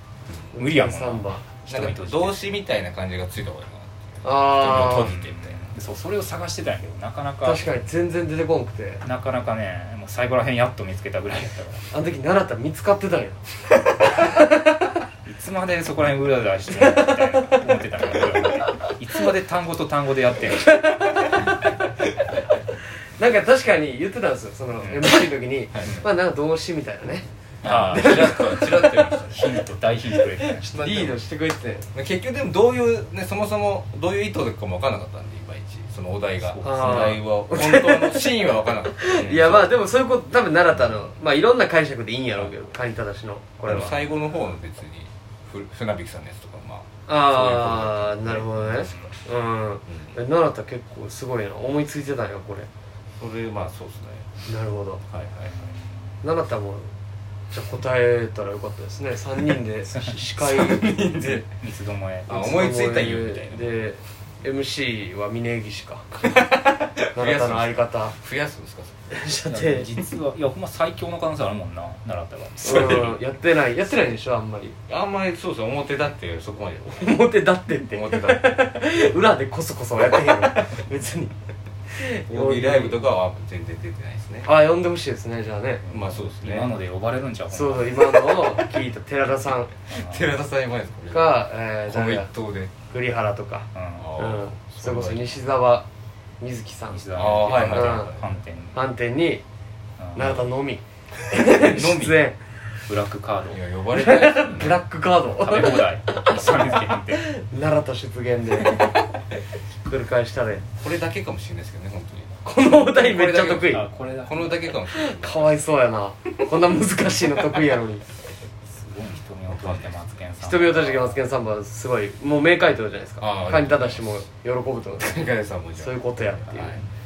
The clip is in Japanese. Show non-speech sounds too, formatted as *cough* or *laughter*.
無理やもんなサンバなんか動詞みたいな感じがついた方がいいあなあ瞳を閉じてみたいなそうそれを探してたんやけどなかなか確かに全然出てこんくてなかなかねもう最後らへんやっと見つけたぐらいやったかあの時習ったら見つかってたんや *laughs* らいつまでそこらへんうらうらしてんのみたいな思ってたからいつまで単語と単語でや *laughs* ってんのなんか確かに言ってたんですよそのうん MC の時にはいまあなんか動詞みたいなねああチラッとチラッと言いましたねヒント大ヒントでちょっと待ってリードしてくれてて結局でもどういうねそもそもどういう意図かも分かんなかったんでいまいちそのお題がそうおあー題は本当の真意は分かんなかった、い *laughs* やまあででもそういうこと多分習ったのまあいろんな解釈でいいんやろうけどカニタダシのこれはも最後の方の別にふ船引さんのやつとかまあああなるほどねううん習ったら結構すごいな思いついてたんやこれそれまあそうですねなるほどはいはいはい習ったもんじゃあ答えたらよかったですね3人 *laughs* で司会人 *laughs* で三つどもえあ思いついたよみたいなで MC は峯岸か *laughs* 習ったの相方増やすんですかそ社長実はいやほんま最強の可能性あるもんな習ったがうんやってないやってないでしょあんまりれあんまりそうですね表だってそ *laughs* こまで表立ってって表だって *laughs* 裏でこそこそやってへんから別に曜日ライブとかは全然出てないですねあ呼んでほしいですねじゃあねまあそうですね今ので呼ばれるんちゃうそうほんそまう今のを聞いた寺田さん寺田さん今ですこれか、えー、この誰一や *laughs* 投で栗原とかうんうんあーそれこそ西澤瑞希さん西あ澤あはいはいはいうん反転反転にうん永田のみのみ出演ブラックカードいや呼ばれてないですよねブラックカード *laughs* 食べ放 *laughs* 題三日限定奈良田出現で *laughs* 繰り返したでこれだけかもしれないですけどね本当にこのお題めっちゃ得意あこれだこのだけかもしれないかわいそうやなこんな難しいの得意やのにすごい瞳を閉じてマツケンさん瞳を閉じてマツケンサンバすごいもう名回答じゃないですあかーカニタダシも喜ぶと思う谷川さんもじゃあそういうことやっていう